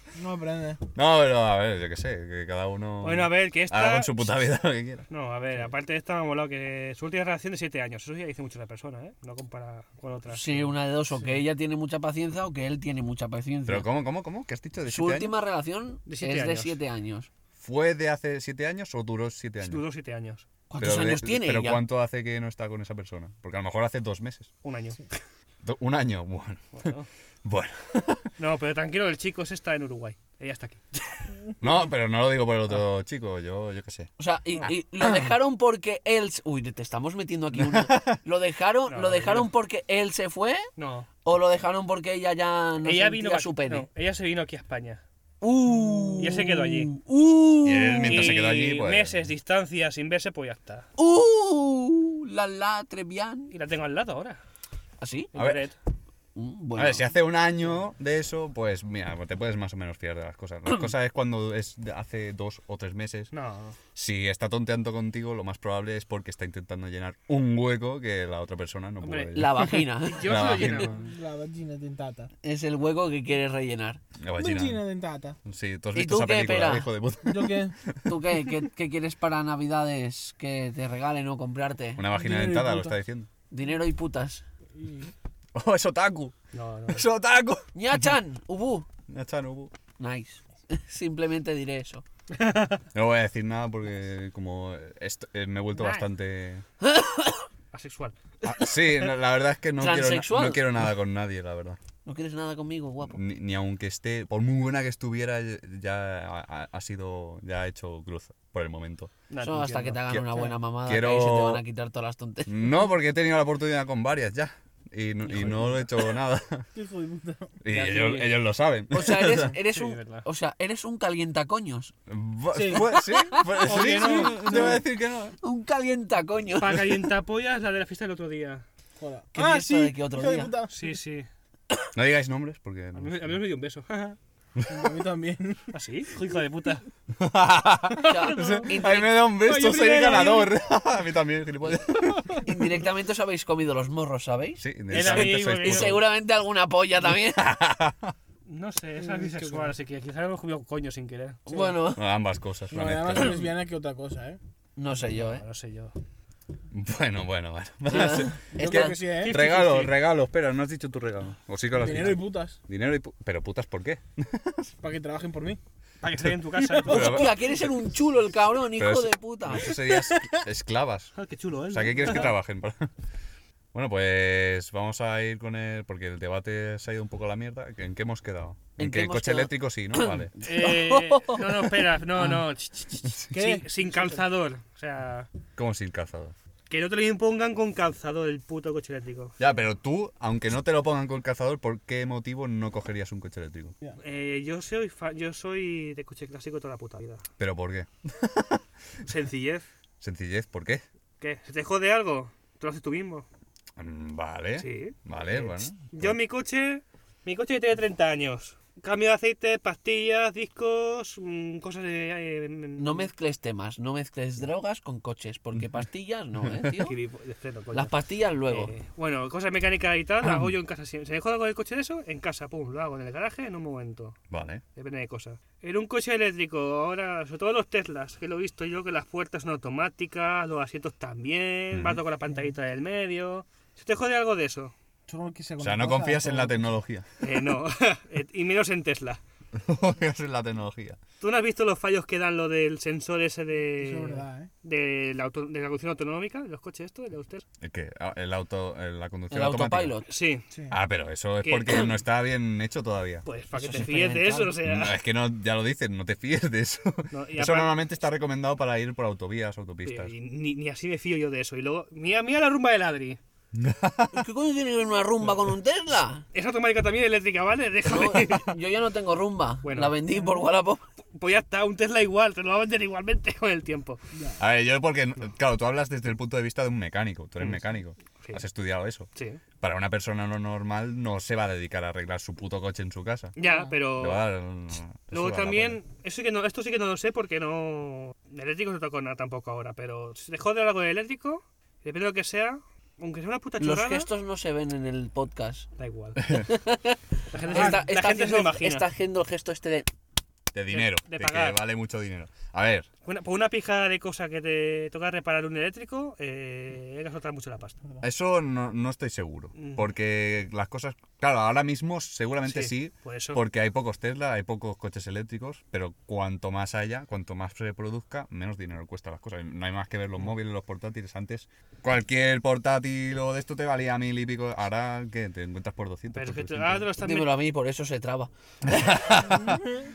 No aprende. No, pero a ver, yo qué sé, que cada uno Bueno, a ver, que esta. haga con su puta vida lo que quiera. No, a ver, aparte de esta, me ha molado que su última relación de 7 años. Eso ya dice mucho la persona, ¿eh? No compara con otras. Sí, una de dos, o que ella tiene mucha paciencia o que él tiene mucha paciencia. Pero ¿cómo, cómo, cómo? ¿Qué has dicho? ¿De Su siete última relación De es siete de años. 7 años. años? ¿Fue de hace siete años o duró siete años? Duró 7 años. ¿Cuántos Pero de- años tiene ¿Pero ella? cuánto hace que no está con esa persona? Porque a lo mejor hace dos meses. Un año. Do- ¿Un año? Bueno. Bueno. Bueno. No, pero tranquilo, el chico se está en Uruguay. Ella está aquí. No, pero no lo digo por el otro chico, yo, yo qué sé. O sea, y, y lo dejaron porque él... Uy, te estamos metiendo aquí uno. ¿Lo dejaron, No, lo dejaron no. porque él se fue No. o lo dejaron porque ella ya no ella sentía vino. aquí- su pene? no, ella se vino aquí a España. Uh, Y él se quedó allí. Uh, Y él mientras se quedó allí, Y pues... Meses, distancia, sin verse, pues ya está. uh, la la Trevian. Y la tengo al lado ahora. ¿Así? en A ver. Lloret. Mm, A bueno. ver, si hace un año de eso, pues mira, te puedes más o menos fiar de las cosas. Las cosas es cuando es de hace dos o tres meses. No. Si está tonteando contigo, lo más probable es porque está intentando llenar un hueco que la otra persona no Hombre, puede La vagina. Yo La se lo vagina. lleno. La vagina dentata. es el hueco que quieres rellenar. La vagina. Vagina dentata. Sí, tú has ¿Y visto tú esa qué, película, pera? hijo de puta. ¿Yo qué? ¿Tú qué, qué, qué quieres para navidades que te regalen o comprarte? Una vagina Dinero y dentada, lo putas. está diciendo. Dinero y putas. Y- ¡Oh, es otaku! No, no. ¡Es otaku! ¡Nya-chan! ¡Ubu! Ya está, no hubo. Nice. Simplemente diré eso. No voy a decir nada porque como esto- eh, me he vuelto Nice. bastante... Asexual. Ah, sí, no, la verdad es que no quiero, na- Transexual. no quiero nada con nadie, la verdad. ¿No quieres nada conmigo, guapo? Ni, ni aunque esté, por muy buena que estuviera, ya ha, ha sido, ya ha hecho cruz por el momento. Nada, Eso te hasta que te entiendo. hagan Quiero- una buena mamada quiero- que ahí se te van a quitar todas las tonterías. No, porque he tenido la oportunidad con varias ya. Y no, y no he hecho nada. Hijo de puta. Y Ya, Pues, sí. ellos, ellos lo saben. O sea, eres, eres Sí, un, verdad. o sea, eres un calientacoños. Bu- Sí. pues sí, pues O sí, que no, sí, te voy a decir que no. Un calientacoños. Para calientapollas, la de la fiesta del otro día. Joder. ¿Qué fiesta de qué otro Ah, hijo de día? puta. Sí, sí. No digáis nombres porque... A no- mí, a mí me dio un beso. A mí también. ¿Así? Hijo de puta. O sea, indi- A mí me da un Ay, yo beso, soy el primero, ganador. A mí también, gilipollas. indirectamente os habéis comido los morros, ¿sabéis? Sí, amigo, directamente sois el Y Pero- putos. seguramente alguna polla también. No sé, esa es Mm, qué bisexual, bueno. así que quizás hemos comido coño sin querer. Bueno, No, ambas cosas, No, la era más mezcla. lesbiana que otra cosa, ¿eh? no sé yo, Ah, ¿eh? No sé yo. Bueno, bueno, bueno. Yo Está- creo que Ah. sí, ¿eh? Regalo, regalo, espera, no has dicho tu regalo. O sí que lo has Dinero y dicho. putas. Dinero y pu- Pero putas, ¿por qué? Para que trabajen por mí. Para que esté en tu casa. ¿eh? Hostia, quieres ser un chulo el cabrón, Pero hijo eso- de puta. Eso sería es- esclavas. Ah, qué chulo, ¿eh? O sea, ¿qué quieres que trabajen? para- Bueno, pues vamos a ir con el. Porque el debate se ha ido un poco a la mierda. ¿En qué hemos quedado? ¿En qué En, que el hemos coche quedado? eléctrico sí, ¿no? Vale. Eh, no, no, espera, no, no. Ah. ch, ch, ch, ch, ¿Qué? Sin, sin calzador. O sea, Como sin calzado. que no te lo impongan con calzador el puto coche eléctrico. Ya, pero tú, aunque no te lo pongan con calzador, ¿por qué motivo no cogerías un coche eléctrico? Eh, yo, soy fa- yo soy de coche clásico toda la puta vida. ¿Pero por qué? Sencillez. ¿Sencillez? ¿Por qué? ¿Qué? ¿Se te jode algo? Te lo haces tú mismo. Mm, ¿Eh? Vale. Sí. Vale, bueno. Yo mi coche, mi coche tiene 30 años. Cambio de aceite, pastillas, discos, mm, cosas de... eh, mm, No mezcles temas, no mezcles drogas con coches, porque pastillas no, ¿eh, tío? gilipo- de freno, coño. Las pastillas luego. Eh, bueno, cosas mecánicas y tal, las hago yo en casa. siempre. ¿Se me joda con el coche de eso? En casa, pum, lo hago en el garaje en un momento. Vale. Depende de cosas. En un coche eléctrico, ahora, sobre todo los Teslas, que lo he visto yo, que las puertas son automáticas, los asientos también, Ujú. vas con la pantallita del medio. ¿Se te jode algo de eso? Solo que se O sea, no confías en la tecnología. Eh, no, y Eh, menos en Tesla. Eso es la tecnología. ¿Tú no has visto los fallos que dan lo del sensor ese de. Eso es verdad, ¿eh? De la, auto- de la conducción autonómica, los coches, esto, de usted. ¿El qué? Ah, El auto, eh, la conducción El automática. autopilot. Sí. Sí. Ah, pero eso es ¿Qué? porque no está bien hecho todavía. Pues para que Eso te es fíes de eso, o sea. No, es que no, ya lo dices, no te fíes de eso. No, y eso aparte- normalmente está recomendado para ir por autovías, autopistas. y ni, ni así me fío yo de eso. Y luego, mira, mira la rumba del Adri. ¿Qué coño tiene que ver una rumba con un Tesla? Es automática también, eléctrica, ¿vale? Déjame. No, yo ya no tengo rumba. Bueno. La vendí por Wallapop. pues ya está, un Tesla igual, te lo va a vender igualmente con el tiempo. A ver, yo porque, claro, tú hablas desde el punto de vista de un mecánico, tú eres mecánico, Mm, Sí. has estudiado eso. Sí. Para una persona no normal no se va a dedicar a arreglar su puto coche en su casa. Ya, Ah. Le pero. va a dar, mm, eso Luego va a la también, eso sí que no, esto sí que no lo sé porque no. de Eléctrico no toco nada tampoco ahora, pero si dejó de hablar con el eléctrico, depende de lo que sea, aunque sea una puta Los chorrada, gestos no se ven en el podcast. da igual. la gente, se- Está, la está gente se lo haciendo, imagina. está haciendo el gesto este de... polla. De dinero, de de, pagar. que vale mucho dinero. A ver, Una- por una pija de cosa que te toca reparar un eléctrico, eh, hay que soltar mucho la pasta. eso no, no estoy seguro. Porque las cosas, claro, ahora mismo seguramente Sí, sí, por eso. porque hay pocos Tesla, hay pocos coches eléctricos, pero cuanto más haya, cuanto más se produzca, menos dinero cuesta las cosas. No hay más que ver Mm. los móviles, los portátiles. Antes, cualquier portátil o de esto te valía mil y pico. Ahora, ¿qué? Te encuentras por 200. Pero es por que tú- 300. ahora Ah, te lo estás Dímelo a mí, por eso se traba.